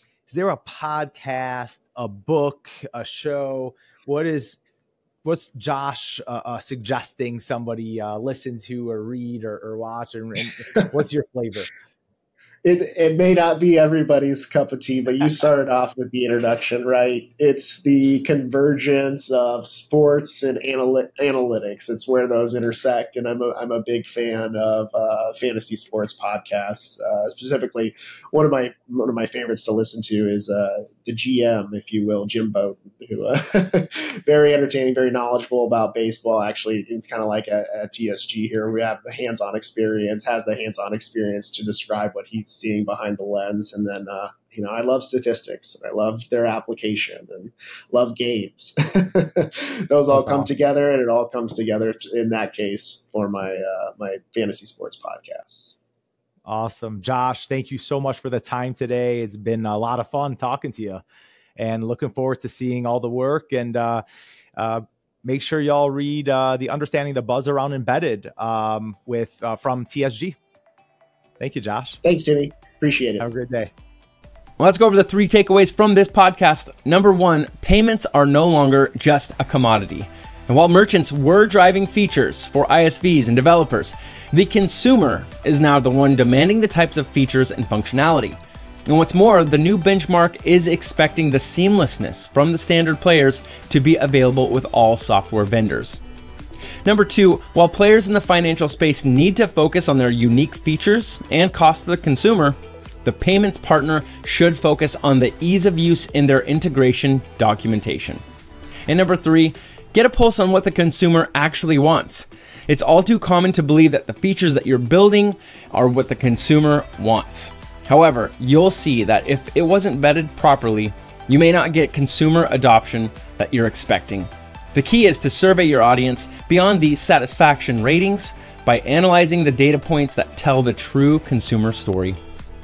Is there a podcast, a book, a show? What is what's Josh uh, uh, suggesting somebody uh, listen to or read or, or watch? And, and what's your flavor? It it may not be everybody's cup of tea, but you started off with the introduction, right? It's the convergence of sports and analy- analytics. It's where those intersect, and I'm a, I'm a big fan of uh, fantasy sports podcasts. Uh, specifically, one of my one of my favorites to listen to is uh, the GM, if you will, Jim Bowden, who uh, very entertaining, very knowledgeable about baseball. Actually, it's kind of like a, a TSG here. We have the hands-on experience, has the hands-on experience to describe what he's seeing behind the lens. And then, uh, you know, I love statistics. I love their application and love games. Those all come together, and it all comes together in that case for my uh, my fantasy sports podcasts. Awesome, Josh. Thank you so much for the time today. It's been a lot of fun talking to you, and looking forward to seeing all the work. And uh, uh, make sure y'all read uh, the understanding the buzz around embedded um, with uh, from TSG. Thank you, Josh. Thanks, Timmy. Appreciate it. Have a great day. Well, let's go over the three takeaways from this podcast. Number one, payments are no longer just a commodity. And while merchants were driving features for ISVs and developers, the consumer is now the one demanding the types of features and functionality. And what's more, the new benchmark is expecting the seamlessness from the standard players to be available with all software vendors. Number two, while players in the financial space need to focus on their unique features and cost for the consumer, the payments partner should focus on the ease of use in their integration documentation. And number three, get a pulse on what the consumer actually wants. It's all too common to believe that the features that you're building are what the consumer wants. However, you'll see that if it wasn't vetted properly, you may not get consumer adoption that you're expecting. The key is to survey your audience beyond the satisfaction ratings by analyzing the data points that tell the true consumer story.